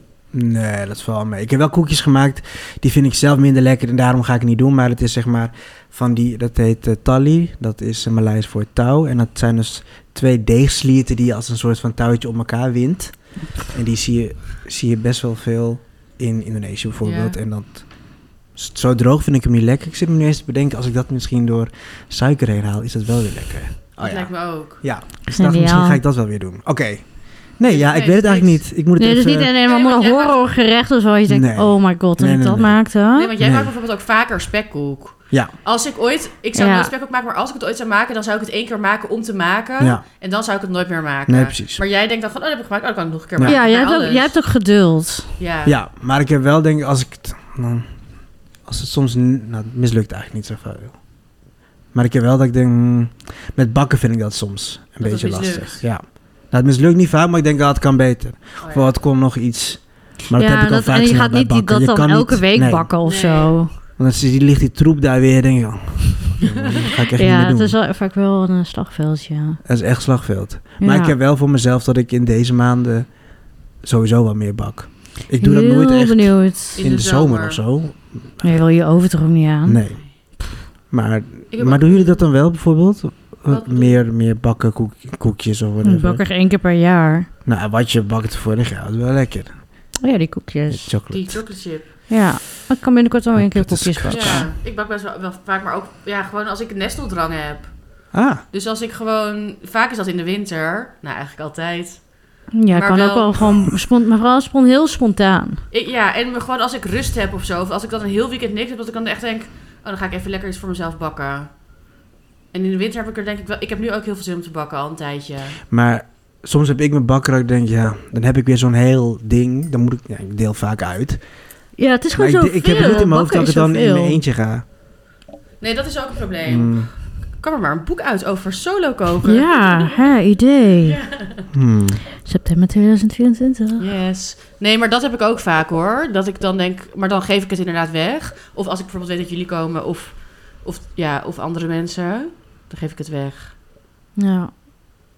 Nee, dat valt mee. Ik heb wel koekjes gemaakt. Die vind ik zelf minder lekker en daarom ga ik het niet doen. Maar het is zeg maar van die... Dat heet eh, tali. Dat is een Maleis voor touw. En dat zijn dus twee deegslierten die je als een soort van touwtje om elkaar wint. En die zie je, zie je best wel veel in Indonesië bijvoorbeeld. Ja. En dat... Zo droog vind ik hem niet lekker. Ik zit me nu eens te bedenken, als ik dat misschien door suiker heen haal, is dat wel weer lekker. Dat lijkt me ook. Oh, Ja, dus dacht, Geniaal. misschien ga ik dat wel weer doen. Oké. Nee, ja, ik Nee, weet het eigenlijk niks. niet. Ik moet het Nee, dus even... eh, niet een helemaal want jij maakt- horrorgerecht of zo. Je denkt, Nee. oh my god, toen Nee, ik nee, dat nee. Nee, maakte. want jij Nee. maakt bijvoorbeeld ook vaker spekkoek. Ja. Als ik ooit... Ik zou Ja. nooit spekkoek maken, maar als ik het ooit zou maken... dan zou ik het één keer maken om te maken. Ja. En dan zou ik het nooit meer maken. Nee, precies. Maar jij denkt dan van, oh, dat heb ik gemaakt. Oh, dat kan ik nog een keer Ja. maken. Ja, jij Maar hebt, ook, alles. jij hebt ook geduld. Ja. ja, maar ik heb wel denk ik, als ik het... nou, Als het soms... n- Nou, het mislukt eigenlijk niet zo veel. Maar ik heb wel dat ik denk... hmm, Met bakken vind ik dat soms een Dat het beetje mislukt. lastig. Ja. Nou, het mislukt niet vaak, maar ik denk, ah, het kan beter. Oh, ja. Voor het komt nog iets... Maar dat ja, heb ik al dat, vaak en je snel gaat bij niet die, bakken. dat Je dan kan elke niet- week nee, bakken of Nee. zo. Want dan ligt die troep daar weer en denk ik... oh, fuck, man, dat ga ik echt niet ja, meer het doen. is wel vaak wel een slagveldje. Ja. Dat is echt slagveld. Maar Ja. ik heb wel voor mezelf dat ik in deze maanden sowieso wat meer bak. Ik doe dat nooit Heel echt benieuwd. in de zomer of zo. Nee, wil je over toch ook niet aan? Nee. Maar, Ik heb maar ook- doen jullie dat dan wel bijvoorbeeld? Wat bedoel Meer, meer bakken koek- koekjes of Ik whatever? bak er één keer per jaar. Nou, wat je bakt vorig jaar was wel lekker. Oh ja, die koekjes. Chocolate. Dus Die chocolate chip. Ja, ik kan binnenkort wel Oh, een keer dat is koekjes kut. bakken. Ja, ik bak best wel, wel vaak, maar ook ja, gewoon als ik een nesteldrang heb. Ah, Dus als ik gewoon, vaak is dat in de winter, nou eigenlijk altijd. Ja, Maar kan wel- ook wel gewoon, spont, maar vooral spont, heel spontaan. Ik, ja, en me gewoon als ik rust heb of zo, of als ik dan een heel weekend niks heb, dat ik dan echt denk, oh dan ga ik even lekker iets voor mezelf bakken. En in de winter heb ik er denk ik wel, ik heb nu ook heel veel zin om te bakken al een tijdje. maar soms heb ik mijn bakker dat ik denk, ja, dan heb ik weer zo'n heel ding. Dan moet ik, ja, ik deel vaak uit. Ja, het is Maar gewoon ik, zo ik heb het niet in mijn hoofd dat ik het dan in mijn eentje ga. Nee, dat is ook een probleem. Mm. Kan er maar een boek uit over solo koken. Ja, hè, idee. Hmm. September 2024. Yes. Nee, maar dat heb ik ook vaak hoor. Dat ik dan denk, maar dan geef ik het inderdaad weg. Of als ik bijvoorbeeld weet dat jullie komen of, of, ja, of andere mensen, dan geef ik het weg. Ja.